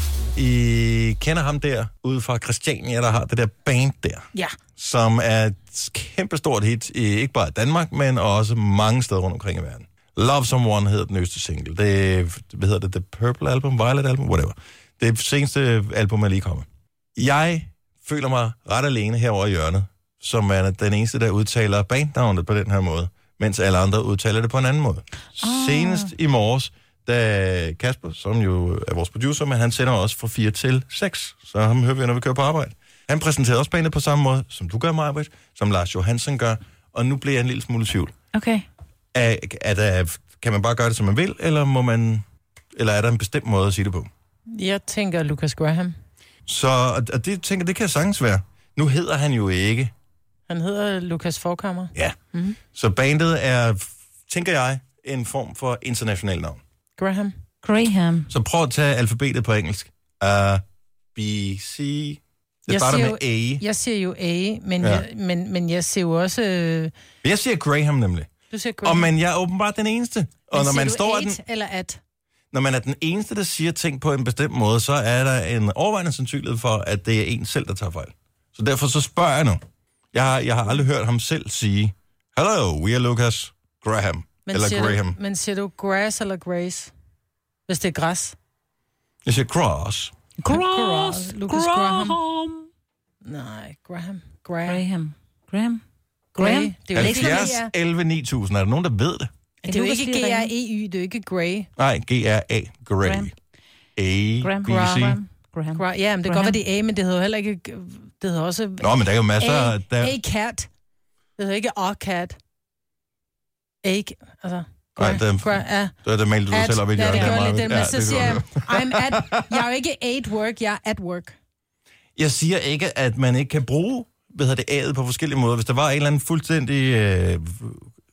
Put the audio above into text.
I kender ham der, ude fra Christiania, der har det der band der, Ja. som er et kæmpestort hit, i, ikke bare i Danmark, men også mange steder rundt omkring i verden. Love Someone hedder den nyeste single. Det, er- hvad hedder det, The Purple Album, Violet Album, whatever. Det er seneste album, er lige kommet. Jeg føler mig ret alene herovre i hjørnet, som er den eneste, der udtaler bandnavnet på den her måde, mens alle andre udtaler det på en anden måde. Ah. Senest i morges, da Kasper, som jo er vores producer, men han sender os fra 4 til 6, så ham hører vi, når vi kører på arbejde. Han præsenterede også bandet på samme måde, som du gør, Marvitt, som Lars Johansen gør, og nu bliver jeg en lille smule i tvivl. Okay. Er, er der, kan man bare gøre det, som man vil, eller, må man, eller er der en bestemt måde at sige det på? Jeg tænker Lucas Graham. Så og- og det tænker det kan sagtens være. Nu hedder han jo ikke. Han hedder Lucas Forkammer. Ja. Mm. Så bandet er, tænker jeg, en form for international navn. Graham. Graham. Så prøv at tage alfabetet på engelsk. A, B, C. Det Jeg starter siger med A. Jeg siger jo A, men, Ja. ja. jeg, men, men jeg siger jo også... øh, Men Jeg siger Graham nemlig. Du siger Graham. Og men jeg er åbenbart den eneste. Og Men når siger man, du står at eight den, eller at? når man er den eneste, der siger ting på en bestemt måde, så er der en overvejende sandsynlighed for, at det er en selv, der tager fejl. Så derfor så spørger jeg nu. Jeg har, jeg har aldrig hørt ham selv sige, Hello, we are Lucas Graham. Men Men eller siger Graham. Du, men siger du grass eller grace? Hvis det er græs. Jeg siger Cross. Cross, Lucas Graham. Graham. Nej, Graham. Graham. Graham. Graham. Graham. Graham. Det er jo ikke, sådan, 70, det er. 11, 9000. Er der nogen, der ved det? Det er jo ikke Lucas Graham. G-R-E-Y, det er jo ikke Gray. Nej, G-R-A. Graham. Graham. A, Graham. B, C. Graham. Graham. Gra- ja, men det kan Graham. godt være, det er A, men det hedder jo heller ikke... Det hedder også... Nå, men der er jo masser A, af... Der... A-cat. Det hedder ikke A-cat. A, altså... Nej, Gra- den- gra- ja. Der, der malte du At, selv op i et ja, hjørne. der, det gjorde Maja. lidt den, men så det siger gjorde jeg, du. I'm at, jeg er jo ikke at work, jeg er at work. Jeg siger ikke, at man ikke kan bruge hvad hedder det, A'et på forskellige måder. Hvis der var en eller anden fuldstændig øh,